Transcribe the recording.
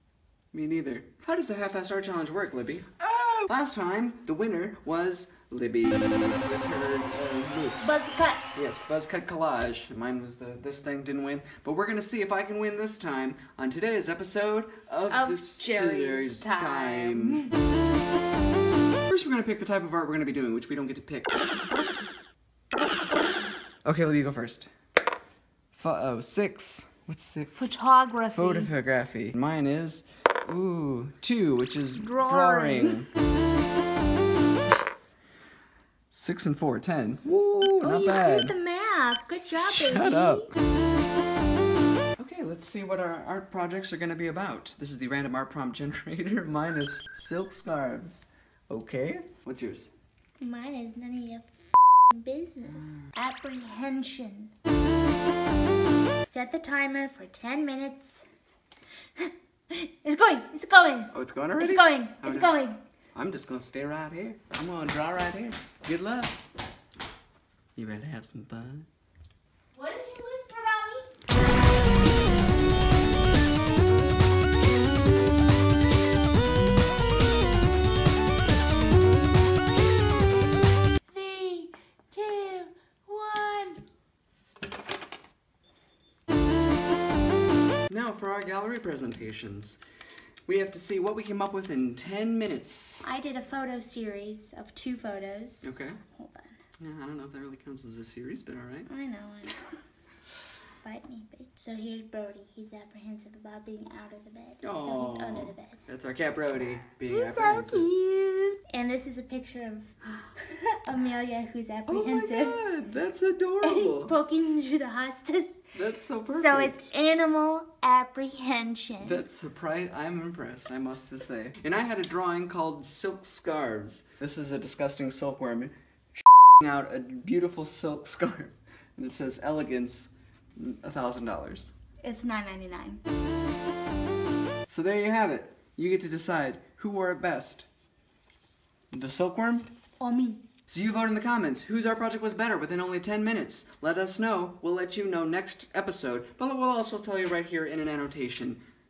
Me neither. How does the Half-Assed Art Challenge work, Libby? Oh! Last time, the winner was Libby. With her, uh, Buzz cut. Yes, buzz cut collage. Mine was the this thing didn't win, but we're gonna see if I can win this time on today's episode of, Of the Jerry's Time. First, we're gonna pick the type of art we're gonna be doing, which we don't get to pick. Okay, let me go first. F oh, six. What's six? Photography. Photography. Mine is, ooh, two, which is Drawing. drawing. Six and four, ten. Woo, Oh, not you bad. did the math. Good job, baby. Shut up. Okay, let's see what our art projects are going to be about. This is the random art prompt generator. Mine is silk scarves. Okay. What's yours? Mine is none of your business. Apprehension. Set the timer for 10 minutes. it's going. It's going. Oh, it's going already? It's going. Oh, It's no. going. I'm just going to stay right here. I'm to draw right here. Good luck. You ready to have some fun? For our gallery presentations. We have to see what we came up with in 10 minutes. I did a photo series of two photos. Okay. Hold on. Yeah, I don't know if that really counts as a series, but alright. I know, I know. Bite me, bitch. So here's Brody. He's apprehensive about being out of the bed. So he's under the bed. That's our cat Brody being He's so cute. And this is a picture of Amelia who's apprehensive. Oh my god, that's adorable. poking through the hostas. That's so perfect. So it's animal apprehension. That's surprise. I'm impressed, I must say. And I had a drawing called Silk Scarves. This is a disgusting silkworm out a beautiful silk scarf. And it says elegance, a thousand dollars. it's nine ninety nine. So there you have it. You get to decide who wore it best. The silkworm? Or me. So you vote in the comments. Whose art project was better within only 10 minutes? Let us know. We'll let you know next episode. But we'll also tell you right here in an annotation.